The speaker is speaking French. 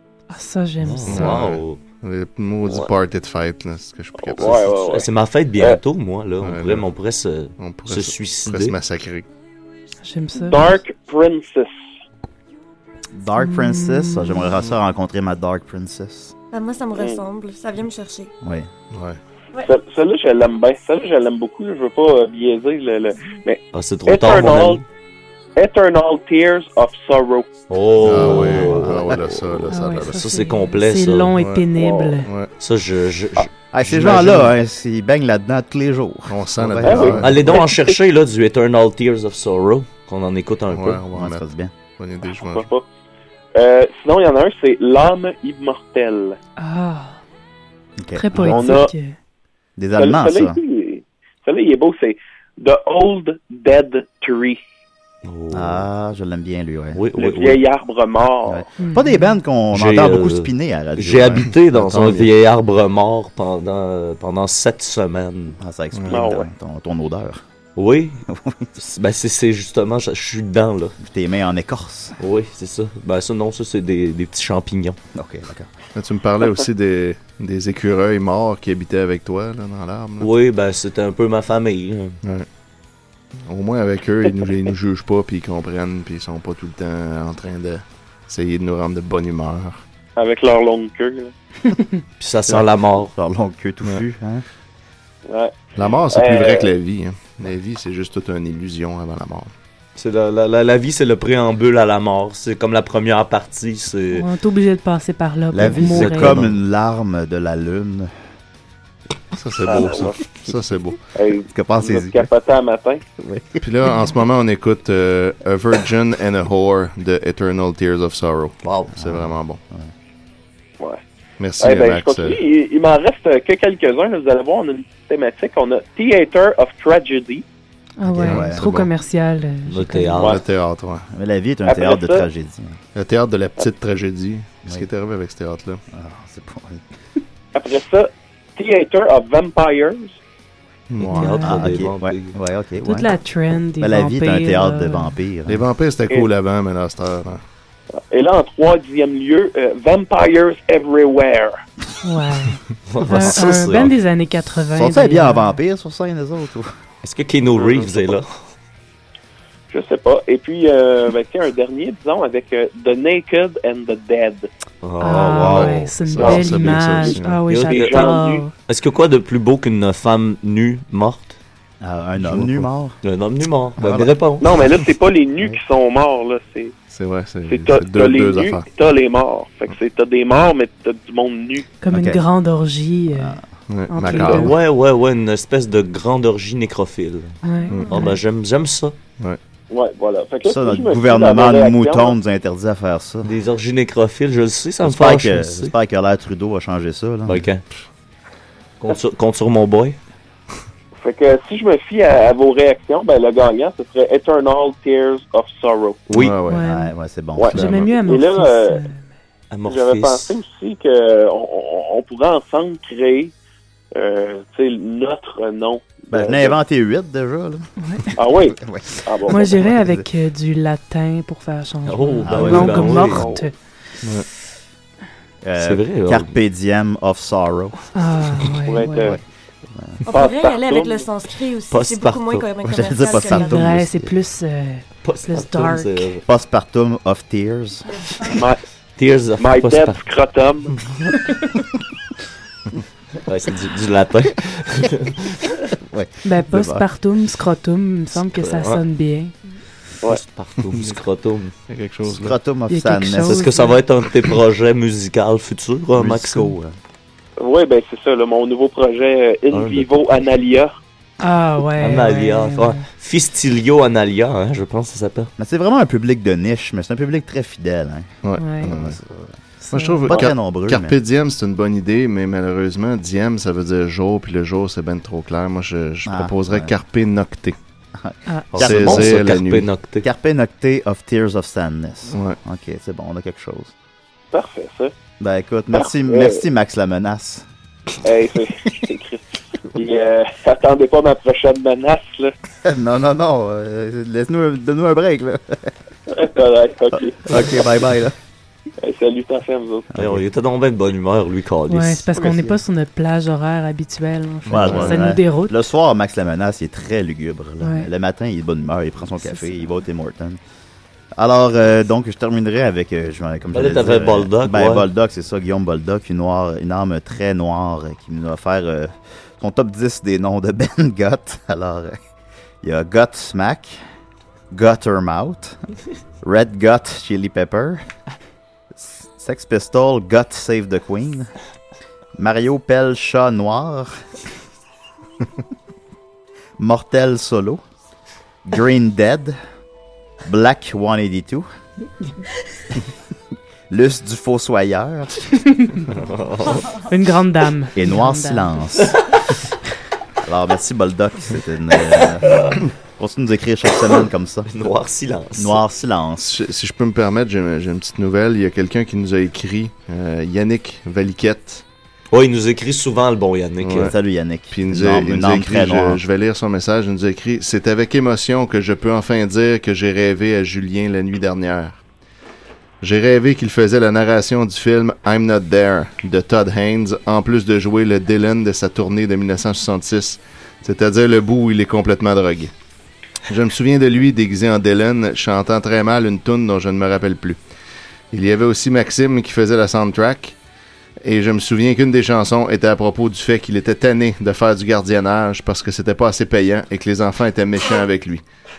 Ah, ça, Oh, j'aime ça. Oh, Wow. Le maudit party de fête, là, c'est ce que je suis capable Ouais, ouais, ouais. C'est ma fête bientôt, moi, là. On pourrait- on pourrait se- se On suicider. pourrait se massacrer. J'aime ça. Dark Princess. Dark Princess. Ah, J'aimerais ça rencontrer ma Dark Princess. Ben, moi, ça me ressemble. Ça vient me chercher. Ouais. Ouais. Ouais. Ce- Celle-là, je l'aime bien. Celle-là, je l'aime beaucoup. là. Je veux pas euh, biaiser. Le, le- Mais Ah, c'est trop tard, mon ami. Eternal Tears of Sorrow. Oh, Ah ouais, ah ouais, là, ça, là, ça, là, Ben, ça, ça, c'est c'est- complet, ça. c'est long et Ouais. pénible. Ça, je. je, je- Ah, ces j'imagine- gens-là, hein, ils baignent là-dedans tous les jours. On sent la Ah oui. Allez donc en chercher, là, du Eternal Tears of Sorrow, qu'on en écoute un Ouais, peu. on va en Ça mettre. passe bien. Ah, On est des joueurs. Pourquoi pas? Euh, sinon, il y en a un, c'est L'âme immortelle. Ah. Ok. Très On a- poétique. Des Allemands, Celui- ça. celui-là, il est- Celui-là, il est beau. C'est The Old Dead Tree. Ah, je l'aime bien, lui, ouais. Oh. Oui, Le vieil arbre mort. Pas des bandes qu'on J'ai, entend beaucoup euh, spinner à la radio, J'ai hein. habité dans Attends, un mais- vieil arbre mort pendant, euh, pendant sept semaines. Ah, ça explique Ah, ton- ouais. ton, ton odeur. Oui. C'est- ben c'est- c'est justement, je, je suis dedans, là. Tes mains en écorce. Oui, c'est ça. Ben ça, non, ça, c'est des, des petits champignons. Ok, d'accord. Là, tu me parlais aussi des, des écureuils morts qui habitaient avec toi, là, dans l'arbre. là. Oui, ben c'était un peu ma famille. hein. Ouais. Au moins, avec eux, ils nous, ils nous jugent pas, puis ils comprennent, puis ils sont pas tout le temps en train de essayer de nous rendre de bonne humeur. Avec leur longue queue. Puis ça sent la mort. Leur longue queue touffue, hein. là. Ouais. La mort, c'est plus Euh, vrai que la vie. hein. La vie, c'est juste toute une illusion avant la mort. C'est la, la, la, la vie, c'est le préambule à la mort. C'est comme la première partie, c'est... On est obligé de passer par là La pour vie, mourir. c'est comme une larme de la lune. Ça, c'est Ah, beau, ouais. ça. Ça, c'est beau. Hey, que vous êtes capoté à matin. Puis là, en ce moment, on écoute euh, A Virgin and a Whore de Eternal Tears of Sorrow. C'est vraiment bon. Ouais. Merci, Eh ben, je euh. Max. continue. Il, il m'en reste euh, que quelques-uns. là. Vous allez voir, on a une petite thématique. On a Theater of Tragedy. Ah ouais, Ouais, trop c'est bon. commercial. euh, j'ai connu. Le théâtre, ouais. Mais la vie est un Après théâtre de ça- tragédie. hein. Le théâtre de la petite tragédie. Qu'est-ce Oui. Ah, qui est arrivé avec ce théâtre-là? c'est pas... Après ça, Theater of Vampires. théâtre Ah, des ok, vampires. ouais, ouais, ok, Toute ouais. la trend des Ben, la vie est un vampires, euh, théâtre là. de vampires. hein. Les vampires, c'était cool avant, mais là, c'est hein. Et là, en troisième lieu, euh, Vampires Everywhere. Ouais. Ouais, ça, un un c'est- band des années euh, 80. Sont-ils habillés d'ailleurs. en vampires sur scène, les autres? ou? Est-ce que Keanu Reeves est là? Je sais pas. Et puis, euh, ben, tiens, un dernier, disons, avec euh, The Naked and the Dead. Ah, ouais, c'est une belle image. ah oui, hein. Et- j'adore. Est-ce que quoi de plus beau qu'une femme nue morte? un homme nu mort. Un homme nu mort. Bonne Voilà. réponse. Non, mais là, c'est pas les nus qui sont morts, là. C'est C'est vrai, c'est c'est t'as c'est t'as deux, les deux nus affaires. pis t'as les morts. Fait que c'est t'as des morts, mais t'as du monde nu. Comme une grande orgie. euh, Ouais, entre les Macabre. deux. Ah. Ouais, ouais, ouais, une espèce de grande orgie nécrophile. Ouais. Oh, ben, j'aime, j'aime ça. Ouais. Ouais, voilà. Fait que là, Ça, si je notre me fie gouvernement dans la de réaction, moutons nous interdit à faire ça. Des orgies nécrophiles, je le sais, ça me J'espère fâche. je que, le sais. j'espère que l'air Trudeau a changé ça. Là. Ok. Compte sur, compte sur mon boy. Fait que si je me fie à, à vos réactions, ben, le gagnant, ce serait Eternal Tears of Sorrow. Oui. Ouais, ouais, ouais. ouais, c'est bon. Ouais. ça. J'aimais mieux Et Amorphis. là, euh, Amorphis. j'avais pensé aussi que on, on- on pourrait ensemble créer euh, tu sais, notre nom. Euh, Ben, j'en ai inventé 8 déjà. Là. Ah oui? Ah bon, Moi, bon, j'irais bon. avec euh, du latin pour faire changer. Oh, ben Ah, oui, donc, ben oui. morte. Euh, C'est vrai, Carpe diem of sorrow. Ah, ouais, Pour être, ouais. euh, On pourrait y aller avec le sanskrit aussi. C'est beaucoup moins Postpartum. commun- J'allais dire commercial. que postpartum. le- Ouais, c'est plus, euh, plus dark. Postpartum of tears. My, Tears of my dead Postpartum. scrotum. Ouais, c'est du, du latin. ouais. Ben, postpartum, scrotum, il me semble que ça Ouais. sonne bien. Postpartum, scrotum. Il y a quelque chose. là. Scrotum of Il y a quelque sadness. chose, Est-ce que ça là. va être un de tes projets musicaux futurs, hein, Maxo? Oui, ben c'est ça, là, mon nouveau projet euh, In Un, Vivo Analia. Ah, ouais. Analia. ouais, ouais. Fistilio Analia, hein, je pense que ça s'appelle. Mais c'est vraiment un public de niche, mais c'est un public très fidèle. Hein. Ouais. Ouais. Moi, je trouve pas que très Car- nombreux. Carpe mais- diem, c'est une bonne idée, mais malheureusement, diem, ça veut dire jour, puis le jour, c'est ben trop clair. Moi, je, je Ah, proposerais ouais. carpe nocte. Ah. Carpe- Saisir bon, ça, la Carpe nuit. Nocte. Carpe Nocte of Tears of Sadness. Ouais. Ok, c'est bon, on a quelque chose. Parfait, ça. Ben écoute, merci, Parfait. merci Max la menace. Hey, c'est c'est Christ. Et euh, attendez pas ma prochaine menace, là. non, non, non, euh, laisse-nous, donne-nous un break là. Correct, ok. ok, bye bye là. Hey, salut, ta femme, vous autres. Ouais, on- Il était dans bien de bonne humeur, lui, Carlis. Ouais, c'est parce qu'on n'est pas sur notre plage horaire habituelle. en fait. Ouais, ça ouais, ouais. nous déroute. Le soir, Max la menace, il est très lugubre. là. Ouais. Le matin, il est de bonne humeur, il prend son café, il va au Tim Hortons. Alors, euh, donc, je terminerai avec, euh, je, m'en- comme je Là, l'ai t'avais dit, Boldoc, Ben, ouais. Boldoc, c'est ça, Guillaume Boldoc, une, noire, une arme très noire euh, qui nous a offert euh, son top 10 des noms de Ben Gott. Alors, euh, il y a Gut Smack, Gutter Mouth, Red Gut Chili Pepper, S- Sex Pistol, Gut Save the Queen, Mario Pelle Chat Noir, Mortel Solo, Green Dead, Black 182, Luce du Fossoyeur Une grande dame. et Une Noir grande Silence. Alors, merci Boldoc. C'était une. euh, Continue de nous écrire chaque semaine comme ça. Noir silence. Noir silence. Si, si je peux me permettre, j'ai j'ai une petite nouvelle. Il y a quelqu'un qui nous a écrit, euh, Yannick Valiquette. Ouais, il nous écrit souvent, le bon Yannick. Ouais. euh, Salut Yannick. Puis il nous a, Une arme- il une nous a arme écrit, très je, noire. je vais lire son message, il nous a écrit « C'est avec émotion que je peux enfin dire que j'ai rêvé à Julien la nuit dernière. J'ai rêvé qu'il faisait la narration du film I'm Not There de Todd Haynes, en plus de jouer le Dylan de sa tournée de 1966, c'est-à-dire le bout où il est complètement drogué. Je me souviens de lui déguisé en Dylan, chantant très mal une tune dont je ne me rappelle plus. Il y avait aussi Maxime qui faisait la soundtrack. Et je me souviens qu'une des chansons était à propos du fait qu'il était tanné de faire du gardiennage parce que c'était pas assez payant et que les enfants étaient méchants avec lui.